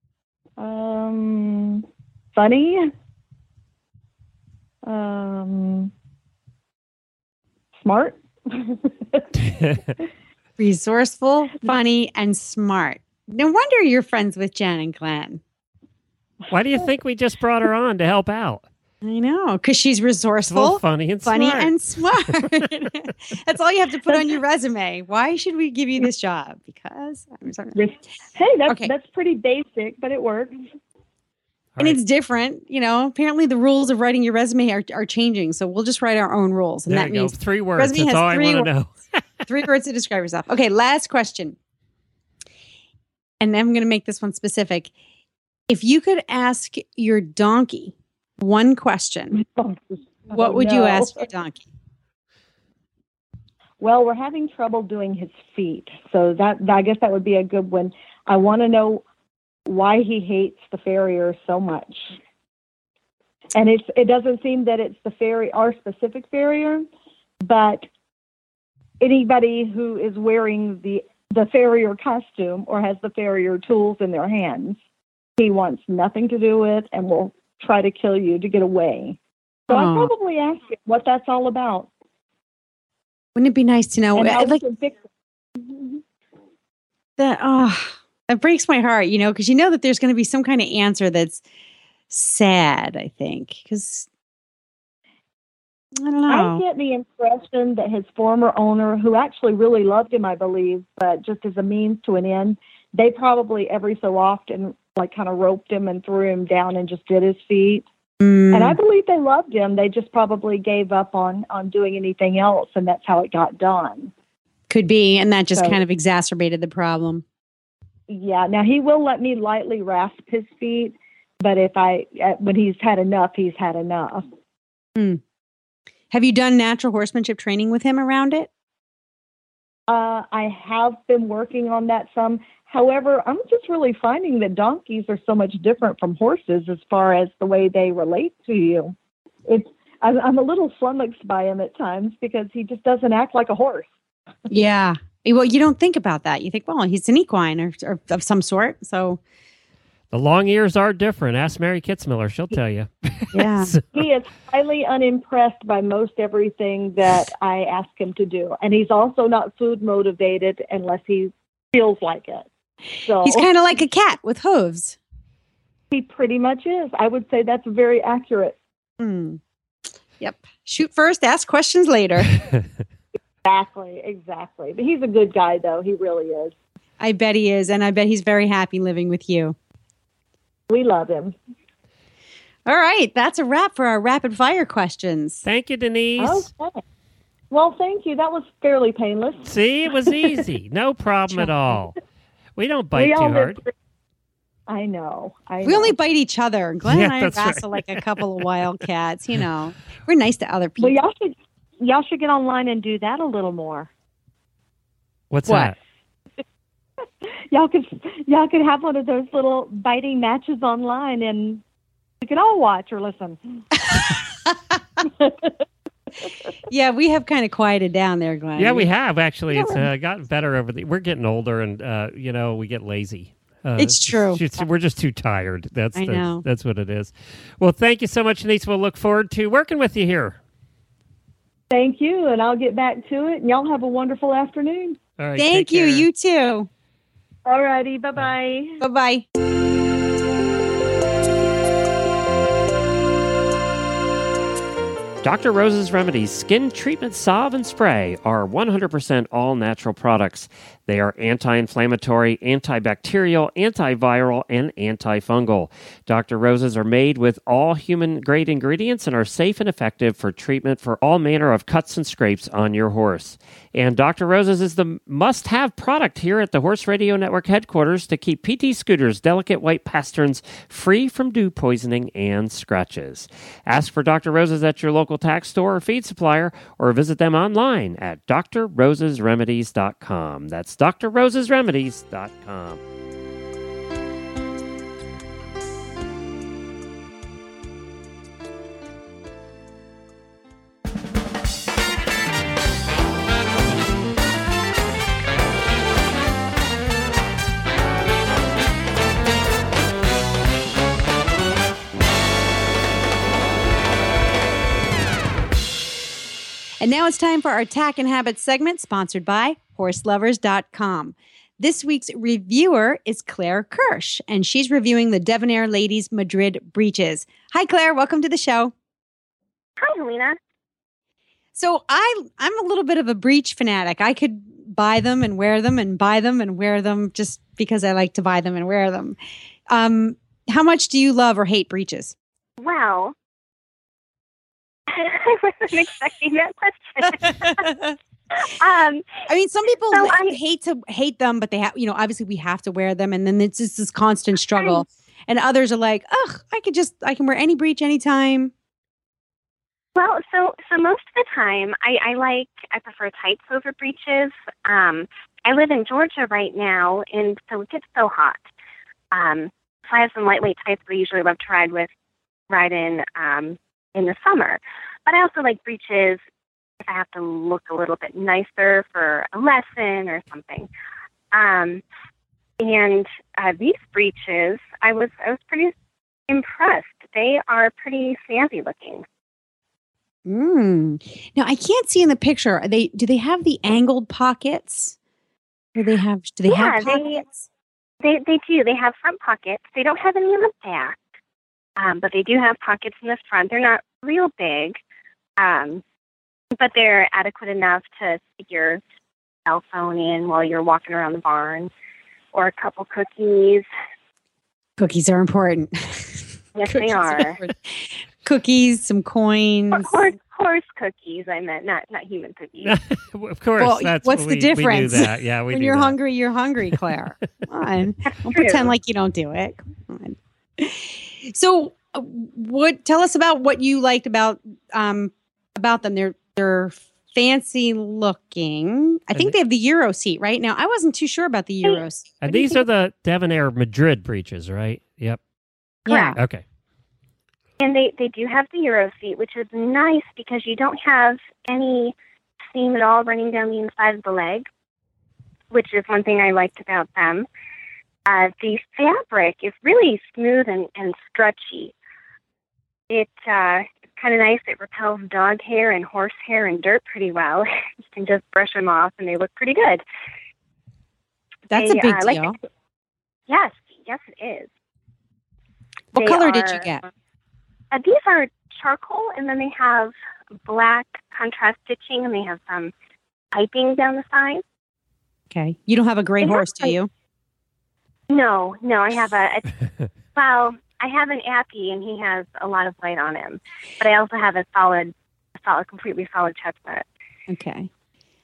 um, funny, um, smart. Resourceful, funny, and smart. No wonder you're friends with Jen and Glenn. Why do you think we just brought her on to help out? I know, because she's resourceful, funny and funny, smart. and smart. That's all you have to put on your resume. Why should we give you this job? Because I'm sorry. Hey, that's Okay. that's pretty basic, but it works. All and right. it's different, you know. Apparently, the rules of writing your resume are, are changing, so we'll just write our own rules, and there that you go. means Three words. resume That's has all I three want to know. three words to describe yourself. Okay, last question, and I'm going to make this one specific. If you could ask your donkey one question, what Oh, would you oh, ask your donkey? Well, we're having trouble doing his feet, so that I guess that would be a good one. I want to know why he hates the farrier so much, and it's it doesn't seem that it's the ferry our specific farrier, but anybody who is wearing the the farrier costume or has the farrier tools in their hands, he wants nothing to do with and will try to kill you to get away. So Aw. I'd probably ask him what that's all about. Wouldn't it be nice to know? Uh, like can fix it. that. Oh, that breaks my heart, you know, because you know that there's going to be some kind of answer that's sad. I think because I don't I get the impression that his former owner, who actually really loved him, I believe, but just as a means to an end, they probably every so often like kind of roped him and threw him down and just did his feet. Mm, And I believe they loved him. They just probably gave up on on doing anything else, and that's how it got done. could be, and that just So- kind of exacerbated the problem. Yeah. Now he will let me lightly rasp his feet, but if I uh, when he's had enough, he's had enough. Have you done natural horsemanship training with him around it? Uh, I have been working on that some. However, I'm just really finding that donkeys are so much different from horses as far as the way they relate to you. It's I'm, I'm a little flummoxed by him at times because he just doesn't act like a horse. Yeah. Well, you don't think about that. You think, well, he's an equine or, or of some sort. So The long ears are different. Ask Mary Kitzmiller; she'll tell you. Yeah. So- He is highly unimpressed by most everything that I ask him to do, and he's also not food motivated unless he feels like it. So He's kind of like a cat with hooves. he pretty much is. I would say that's very accurate. Hmm. Yep. Shoot first, ask questions later. Exactly, exactly. But he's a good guy, though. He really is. I bet he is, and I bet he's very happy living with you. We love him. All right, that's a wrap for our rapid fire questions. Thank you, Denise. Okay. Well, thank you. That was fairly painless. See, it was easy. No problem at all. We don't bite we too hard. lived- I know. I We know. only bite each other. Glenn Yeah, and I that's right. wrestle like a couple of wildcats. You know, we're nice to other people. Well, y'all should y'all should get online and do that a little more. What's What? that? Y'all could y'all could have one of those little biting matches online, and we could all watch or listen. yeah, we have kind of quieted down there, Glenn. Yeah, we have actually. It's uh, gotten better over the. We're getting older, and uh, you know, we get lazy. Uh, It's true. just- we're just too tired. That's I the, know. that's what it is. Well, thank you so much, Denise. We'll look forward to working with you here. Thank you, and I'll get back to it. And y'all have a wonderful afternoon. All right. Thank you. care. You too. All righty, bye bye. Bye bye. Dr. Rose's Remedies Skin Treatment Salve and Spray are 100% all natural products. They are anti inflammatory, antibacterial, antiviral, and antifungal. Dr. Rose's are made with all human grade ingredients and are safe and effective for treatment for all manner of cuts and scrapes on your horse. And Dr. Rose's is the must have product here at the Horse Radio Network headquarters to keep PT Scooter's delicate white pasterns free from dew poisoning and scratches. Ask for Dr. Rose's at your local tack store or feed supplier or visit them online at drrosesremedies.com. That's drrosesremedies.com. And now it's time for our Tack and Habits segment sponsored by horselovers.com. This week's reviewer is Claire Kirsch, and she's reviewing the Devon-Aire Ladies Madrid breeches. Hi, Claire. Welcome to the show. Hi, Helena. So I I'm a little bit of a breech fanatic. I could buy them and wear them and buy them and wear them just because I like to buy them and wear them. Um, how much do you love or hate breeches? Well, I wasn't expecting that question. um, I mean, some people So I- hate to hate them, but they have, you know, obviously we have to wear them, and then it's just this constant struggle. And others are like, ugh, I could just, I can wear any breech anytime. well, so so most of the time, I, I like I prefer tights over breeches. Um, I live in Georgia right now, and so it gets so hot. Um, so I have some lightweight tights that I usually love to ride with, ride in um, in the summer. But I also like breeches if I have to look a little bit nicer for a lesson or something. Um, and uh, these breeches, I was I was pretty impressed. They are pretty fancy looking. Mm. Now I can't see in the picture. Are they do they have the angled pockets? Do they have? Do they Yeah, have they- pockets? They they do. They have front pockets. They don't have any in the back, um, but they do have pockets in the front. They're not real big, um, but they're adequate enough to stick your cell phone in while you're walking around the barn, or a couple cookies. Cookies are important. Yes, Cookies they are. important. Cookies, some coins. Horse, course cookies. I meant not not human cookies. of course. Well, that's what's what the we, We knew difference? that. Yeah, we when knew you're that. hungry, you're hungry, Claire. Come on. Don't true. pretend like you don't do it. Come on. So, uh, what? Tell us about what you liked about um about them. They're they're fancy looking. I think they have the Euro seat right now. I wasn't too sure about the Euro seat. And these are the Devon-Aire Madrid breeches, right? Yep. Yeah. Okay. And they, they do have the Euro seat, which is nice because you don't have any seam at all running down the inside of the leg, which is one thing I liked about them. Uh, the fabric is really smooth and, and stretchy. It uh, it's kind of nice. It repels dog hair and horse hair and dirt pretty well. you can just brush them off, and they look pretty good. That's They, a big uh, like- deal. Yes, yes, it is. what They color did you get? Uh, these are charcoal, and then they have black contrast stitching, and they have some piping down the side. Okay. You don't have a gray They have horse, do you? No, no, I have a, a well, I have an appy, and he has a lot of white on him, but I also have a solid, a solid, completely solid chestnut. Okay.